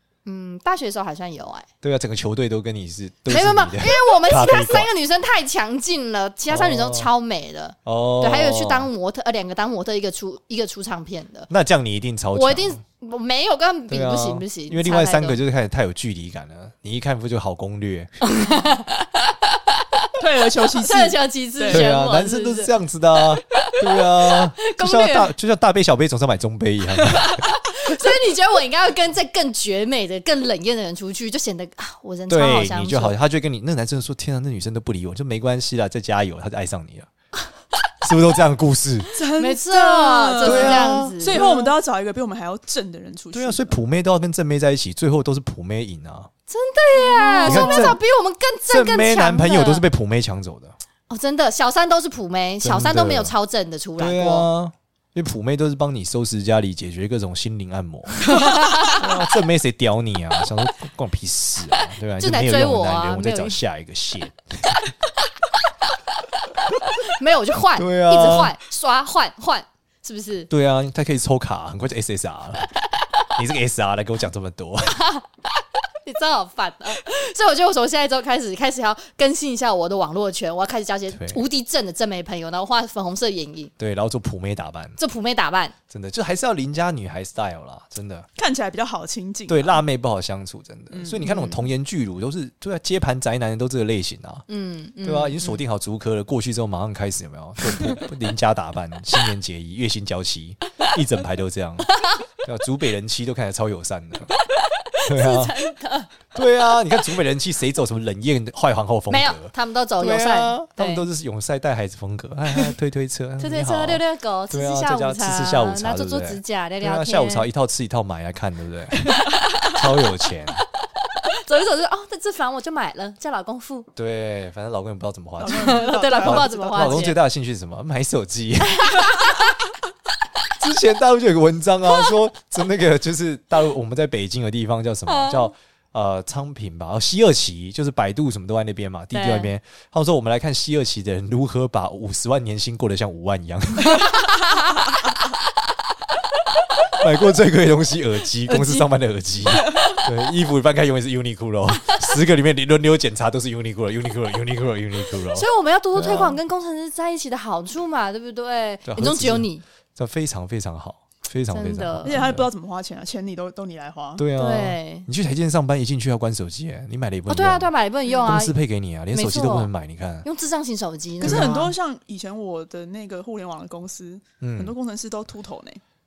嗯，大学的时候好像有哎，对啊，整个球队都跟你是，都是没有没哎有，你因的为我们其他咖啡馆三个女生太强劲了，其他三个女生哦超美的，哦。对，还有去当，模特，呃，两个当模特，一个出一个出唱片的，那这样你一定超强，哦我一定我没有跟比对啊不行不行，因为另差外太 三多个就是开始太有距离感了，你一看不就好攻略？退而求其次啊退。而求其次，对选啊，我男生是都不是是这样子 的啊，对啊，就攻像略大就像大杯小杯总是买中杯一 样，所以你觉得我应该要跟这更绝美的、更冷艳的人出去，就显得啊，我人超好对相处。你就好，他就会跟你那个男生说：“天啊，那女生都不理我，就没关系啦，再加油，他就爱上你了。” 是不是都这样的故事？真没错，的就是对这啊样子。所以以后我们都要找一个比我们还要正的人出去。对啊，所以普妹都要跟正妹在一起，最后都是普妹赢啊。对，你看说明正找比我们更正、正更强妹的男朋友都是被普妹抢走的。哦，真的，小三都是普妹，真的小三都没有超正的出来对过。啊，因为普妹都是帮你收拾家里，解决各种心灵 按摩。对啊正妹谁屌你啊？想说关我屁事啊？对啊，就就来没有追用我的啊男人，我没再有找用下一个谢。没有我就换，对啊一直换刷换换，是不是？对啊，他可以抽卡，很快就 SSR 了。 你这个 SR 来跟我讲这么多， 你真好烦啊！所以我觉得我从现在之后开始，开始要更新一下我的网络圈，我要开始交一些对无敌正的正妹朋友，然后画粉红色眼影，对，然后做普妹打扮，做普妹打扮。真的就还是要邻家女孩 style 啦，真的。看起来比较好亲近。 啊对，辣妹不好相处，真的。嗯所以你看那种童颜巨乳，都是对啊，接盘宅男人都这个类型啊，嗯，嗯对吧、已经锁定好足科了，过去之后马上开始有没有？就不 邻家打扮，新年结衣，月薪娇妻， 一整排都这样。对啊，竹北人妻都看起来超友善 的。对啊，对啊，你看竹北人妻谁走什么冷艳坏皇后风格？没有，他们都走哦友对善，啊，他们对都是永晒带孩子风格，哎哎，推推 车，推你推好车、遛遛狗、吃对吃啊下在家午茶，吃吃下午茶然后做对不做对指甲、聊对聊啊，天。下午茶一套吃一套买来看，对不对？ 超有钱，走一走就哦，这这房我就买了，叫老公付。对，反正老公也不知道怎么花老钱。公不知道，对老公不知道道怎么花老公钱最大的兴趣是什么？买手机。 之前大陆就有个文章啊，说说那个就是大陆我们在北京的地方叫什嗯么？叫呃昌平吧，哦西二旗，就是百度什么都在那边嘛，地对标那边。他们说我们来看西二旗的人如何把五十万年薪过得像五万一样。 买过最贵的东西，耳机，公司上班的耳机。对，衣服翻开永远是 Uniqlo，十个里面轮流检查都是 Uniqlo，Uniqlo，Uniqlo，Uniqlo。所以我们要多多对啊推广跟工程师在一起的好处嘛，对不对？对啊眼中只有你，这非常非常好，非常非真常的好。而且他也不知道怎么花钱啊，钱你都都你来花。对啊，对。你去台积电上班，一进去要关手机耶，你买了也不哦，能对用、啊，对啊，买了不能用啊公，司配给你啊，连手机没都错不能买，你看，用智障型手机。可是对啊很多像以前我的那个互联网的公司，很多嗯，工程师都秃头呢，